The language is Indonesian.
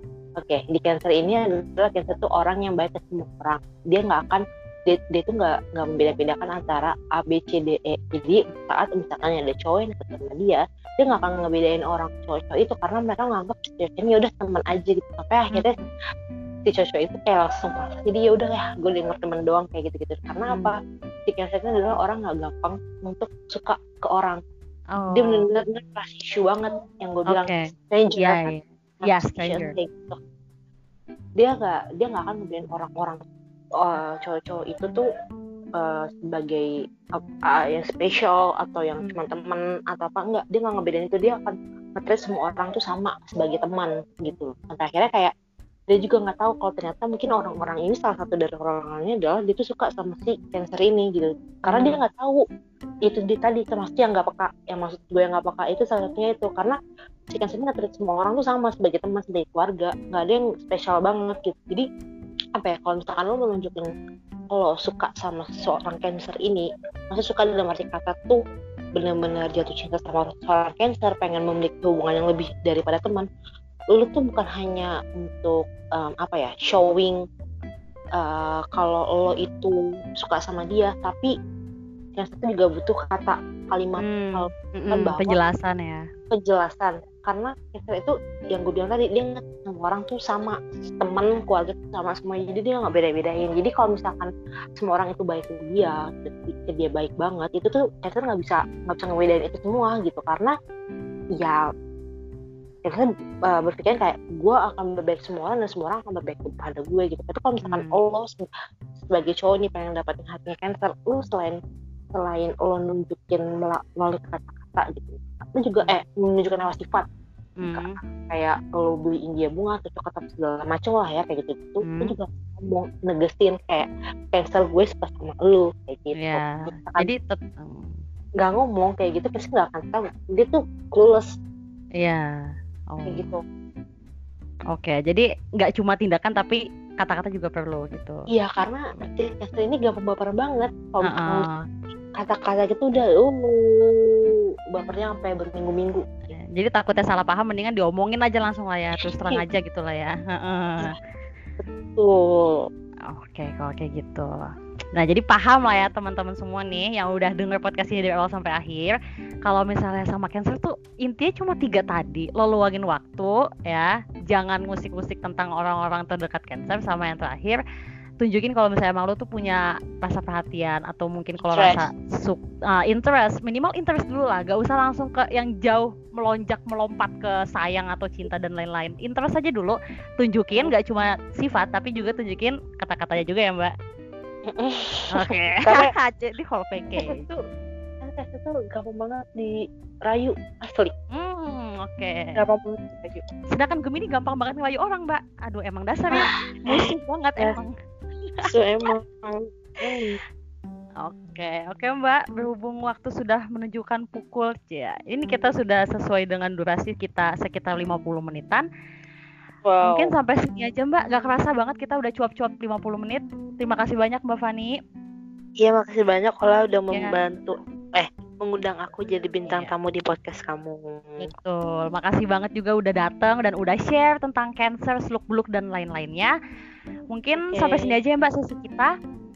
Oke, okay, di cancer ini adalah cancer tuh orang yang baik ke semua orang. Dia nggak akan dia, dia tuh nggak nggak membeda-bedakan antara A, B, C, D, E. Jadi saat misalkan ada cowok yang deket sama dia, dia nggak akan ngebedain orang cowok-cowok itu karena mereka nganggap ceweknya udah teman aja gitu. Sampai akhirnya si cowok itu kayak langsung jadi ya udah ya gue denger temen doang kayak gitu gitu karena hmm. apa si cancer adalah orang nggak gampang untuk suka ke orang oh. dia benar-benar isu banget yang gue bilang okay. stranger yeah, kan yeah. yeah, stranger. gitu. dia nggak dia nggak akan ngebedain orang-orang uh, cowok-cowok itu tuh uh, sebagai uh, yang spesial atau yang hmm. cuma teman atau apa enggak dia nggak ngebedain itu dia akan ngetreat semua orang tuh sama sebagai teman gitu sampai akhirnya kayak dia juga nggak tahu kalau ternyata mungkin orang-orang ini salah satu dari orang-orangnya adalah dia tuh suka sama si cancer ini gitu karena hmm. dia nggak tahu itu di tadi termasuk yang nggak peka yang maksud gue yang nggak peka itu salah satunya itu karena si cancer ini nggak semua orang tuh sama sebagai teman sebagai keluarga nggak ada yang spesial banget gitu jadi apa ya kalau misalkan lo menunjukin lo suka sama seorang cancer ini maksud suka dalam arti kata tuh benar-benar jatuh cinta sama seorang cancer pengen memiliki hubungan yang lebih daripada teman lu tuh bukan hanya untuk um, apa ya showing uh, kalau lo itu suka sama dia tapi yang satu juga butuh kata kalimat hmm, kalau kan bahwa penjelasan ya. Penjelasan karena kita itu yang gue bilang tadi dia nggak semua orang tuh sama teman keluarga sama semua jadi dia nggak beda-bedain. Jadi kalau misalkan semua orang itu baik ke dia ke dia baik banget itu tuh kita nggak bisa nggak bisa ngebedain itu semua gitu. Karena ya kita uh, berpikir kayak gue akan berbaik semua orang dan semua orang akan berbaik kepada gue gitu. Tapi kalau misalkan hmm. lo sebagai cowok nih pengen dapetin hatinya cancer lo selain selain lo nunjukin melalui kata-kata gitu lo juga eh menunjukkan lewat sifat hmm. kayak lo beliin dia bunga atau coklat segala macam lah ya kayak gitu gitu hmm. juga ngomong negesin kayak cancer gue suka sama lo kayak gitu yeah. jadi nggak ngomong kayak gitu pasti nggak akan tahu dia tuh clueless iya yeah. oh. kayak gitu oke jadi nggak cuma tindakan tapi kata-kata juga perlu gitu. Iya karena cancer ini gampang baper banget. Kalau uh -uh. kata-kata gitu udah uh bapernya sampai berminggu-minggu. Jadi takutnya salah paham mendingan diomongin aja langsung lah ya terus terang aja gitu lah ya. Betul. Oke kalau kayak gitu Nah, jadi paham lah ya teman-teman semua nih yang udah denger podcast ini dari awal sampai akhir. Kalau misalnya sama cancer tuh intinya cuma tiga tadi. Lo luangin waktu ya, jangan musik-musik tentang orang-orang terdekat cancer sama yang terakhir. Tunjukin kalau misalnya emang lo tuh punya rasa perhatian atau mungkin kalau rasa uh, interest minimal interest dulu lah. Gak usah langsung ke yang jauh melonjak melompat ke sayang atau cinta dan lain-lain. Interest aja dulu. Tunjukin gak cuma sifat tapi juga tunjukin kata-katanya juga ya mbak Oke. Karena di whole package. Itu tes itu gampang banget dirayu asli. Hmm, oke. Okay. Gampang banget dirayu. Sedangkan Gemini gampang banget ngerayu orang, Mbak. Aduh, emang dasar ya. Musuh banget ya. emang. So emang. Oke, oke Mbak. Berhubung waktu sudah menunjukkan pukul ya. Ini kita sudah sesuai dengan durasi kita sekitar 50 menitan. Wow. Mungkin sampai sini aja Mbak, gak kerasa banget kita udah cuap-cuap 50 menit. Terima kasih banyak Mbak Fani. Iya, makasih banyak kalau udah ya. membantu eh mengundang aku jadi bintang ya. tamu di podcast kamu. Betul. Makasih banget juga udah datang dan udah share tentang cancer, seluk-beluk dan lain-lainnya. Mungkin okay. sampai sini aja ya Mbak sesi kita.